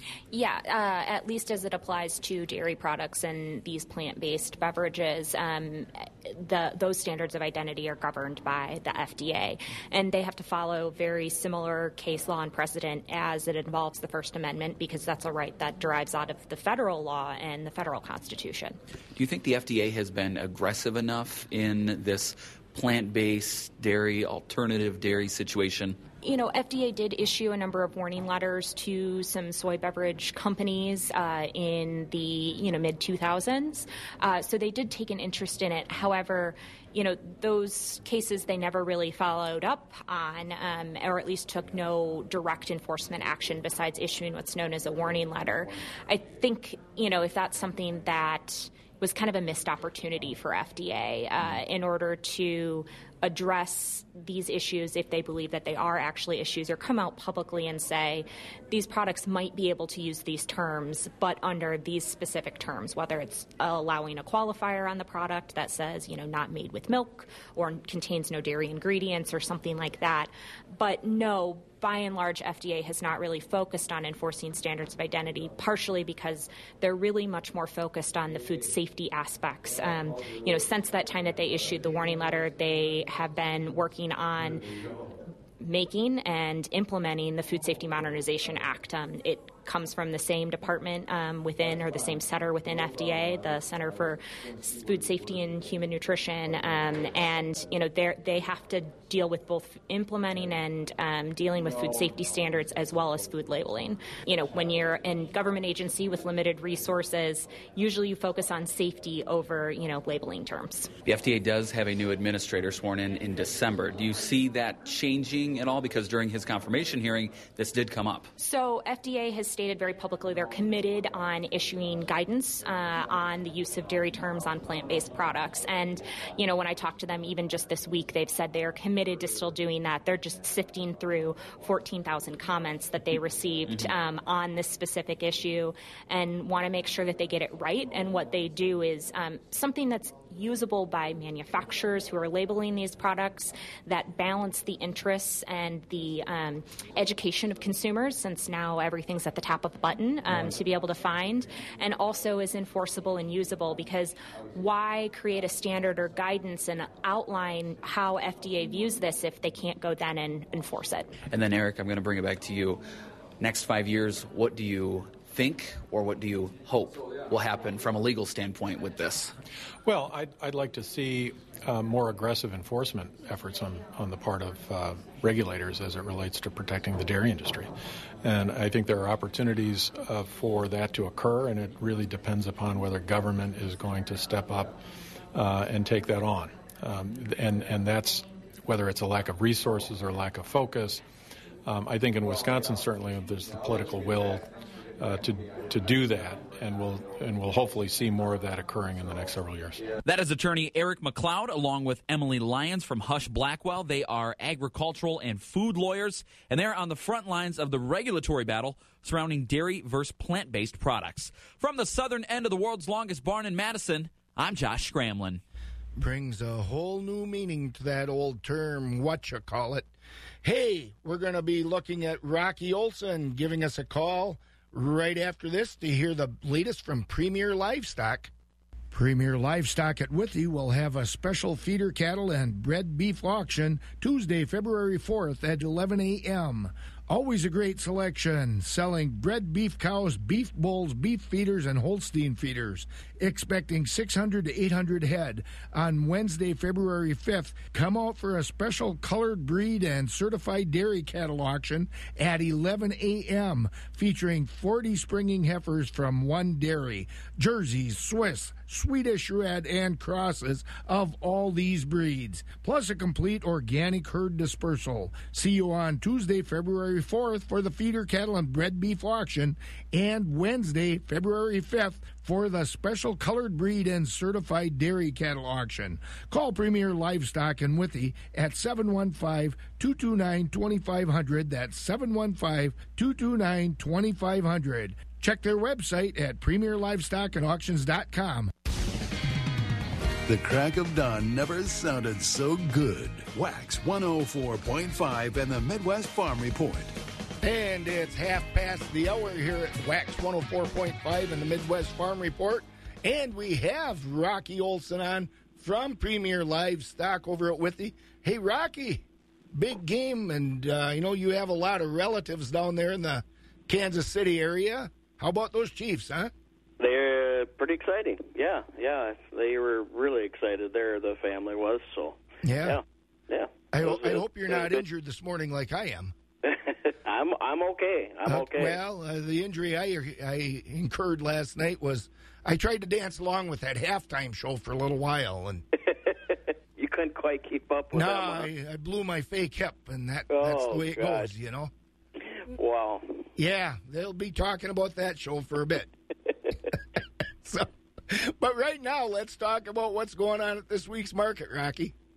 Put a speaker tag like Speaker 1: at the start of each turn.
Speaker 1: Yeah, uh, at least as it applies to dairy products and these plant-based beverages, um, the, those standards of identity are governed by the FDA, and they have to follow very similar case law and precedent as it involves the First Amendment because that's a right that derives out of the federal law and the federal Constitution.
Speaker 2: Do you think the FDA has been aggressive enough in this plant based dairy, alternative dairy situation?
Speaker 1: You know, FDA did issue a number of warning letters to some soy beverage companies uh, in the you know mid 2000s. Uh, so they did take an interest in it. However, you know those cases they never really followed up on, um, or at least took no direct enforcement action besides issuing what's known as a warning letter. I think you know if that's something that was kind of a missed opportunity for FDA uh, in order to address these issues if they believe that they are actually issues or come out publicly and say these products might be able to use these terms but under these specific terms whether it's allowing a qualifier on the product that says you know not made with milk or contains no dairy ingredients or something like that. But no by and large, FDA has not really focused on enforcing standards of identity, partially because they're really much more focused on the food safety aspects. Um, you know, since that time that they issued the warning letter, they have been working on making and implementing the Food Safety Modernization Act. Um, it comes from the same department um, within or the same center within FDA, the Center for Food Safety and Human Nutrition, um, and you know they have to deal with both implementing and um, dealing with food safety standards as well as food labeling. You know, when you're in government agency with limited resources, usually you focus on safety over you know labeling terms.
Speaker 2: The FDA does have a new administrator sworn in in December. Do you see that changing at all? Because during his confirmation hearing, this did come up.
Speaker 1: So FDA has stated very publicly they're committed on issuing guidance uh, on the use of dairy terms on plant based products. And, you know, when I talked to them even just this week, they've said they are committed to still doing that. They're just sifting through 14,000 comments that they received mm-hmm. um, on this specific issue and want to make sure that they get it right. And what they do is um, something that's usable by manufacturers who are labeling these products that balance the interests and the um, education of consumers, since now everything's at the tap of the button um, to be able to find, and also is enforceable and usable because why create a standard or guidance and outline how FDA views this if they can't go then and enforce it?
Speaker 2: And then, Eric, I'm going to bring it back to you. Next five years, what do you think or what do you hope will happen from a legal standpoint with this?
Speaker 3: Well, I'd, I'd like to see uh, more aggressive enforcement efforts on, on the part of uh, regulators as it relates to protecting the dairy industry. And I think there are opportunities uh, for that to occur, and it really depends upon whether government is going to step up uh, and take that on. Um, and, and that's whether it's a lack of resources or lack of focus. Um, I think in Wisconsin, certainly, there's the political will uh, to to do that, and we'll and we'll hopefully see more of that occurring in the next several years.
Speaker 4: That is attorney Eric McLeod, along with Emily Lyons from Husch Blackwell. They are agricultural and food lawyers, and they're on the front lines of the regulatory battle surrounding dairy versus plant-based products. From the southern end of the world's longest barn in Madison, I'm Josh Scramlin.
Speaker 5: Brings a whole new meaning to that old term, what you call it. Hey, we're going to be looking at Rocky Olson giving us a call right after this to hear the latest from Premier Livestock. Premier Livestock at Withee will have a special feeder cattle and bred beef auction Tuesday, February 4th at 11 a.m. Always a great selection, selling bred beef cows, beef bulls, beef feeders, and Holstein feeders. Expecting 600 to 800 head on Wednesday, February 5th. Come out for a special colored breed and certified dairy cattle auction at 11 a.m., featuring 40 springing heifers from one dairy, Jerseys, Swiss, Swedish red, and crosses of all these breeds, plus a complete organic herd dispersal. See you on Tuesday, February 4th for the feeder cattle and bred beef auction, and Wednesday, February 5th for the special colored breed and certified dairy cattle auction. Call Premier Livestock in Withee at 715 229 2500. That's 715 229 2500. Check their website at premierlivestockandauctions.com.
Speaker 6: The crack of dawn never sounded so good. Wax 104.5 and the Midwest Farm Report.
Speaker 5: And it's half past the hour here at Wax 104.5 and the Midwest Farm Report. And we have Rocky Olson on from Premier Livestock over at Withee. Hey, Rocky, big game. And, uh, you know, you have a lot of relatives down there in the Kansas City area. How about those Chiefs, huh?
Speaker 7: They're pretty exciting. Yeah, yeah. They were really excited there, the family was, so.
Speaker 5: Yeah.
Speaker 7: Yeah. yeah.
Speaker 5: I, ho- I hope you're not injured this morning like I am.
Speaker 7: I'm I'm okay. I'm
Speaker 5: Uh,
Speaker 7: okay.
Speaker 5: well, uh, the injury I I incurred last night was I tried to dance along with that halftime show for a little while, and
Speaker 7: you couldn't quite keep up with
Speaker 5: no? I, I blew my fake hip, and that that's the
Speaker 7: Oh,
Speaker 5: way it
Speaker 7: God.
Speaker 5: goes, you know.
Speaker 7: Wow.
Speaker 5: Yeah, they'll be talking about that show for a bit. so, but right now, let's talk about what's going on at this week's market, Rocky.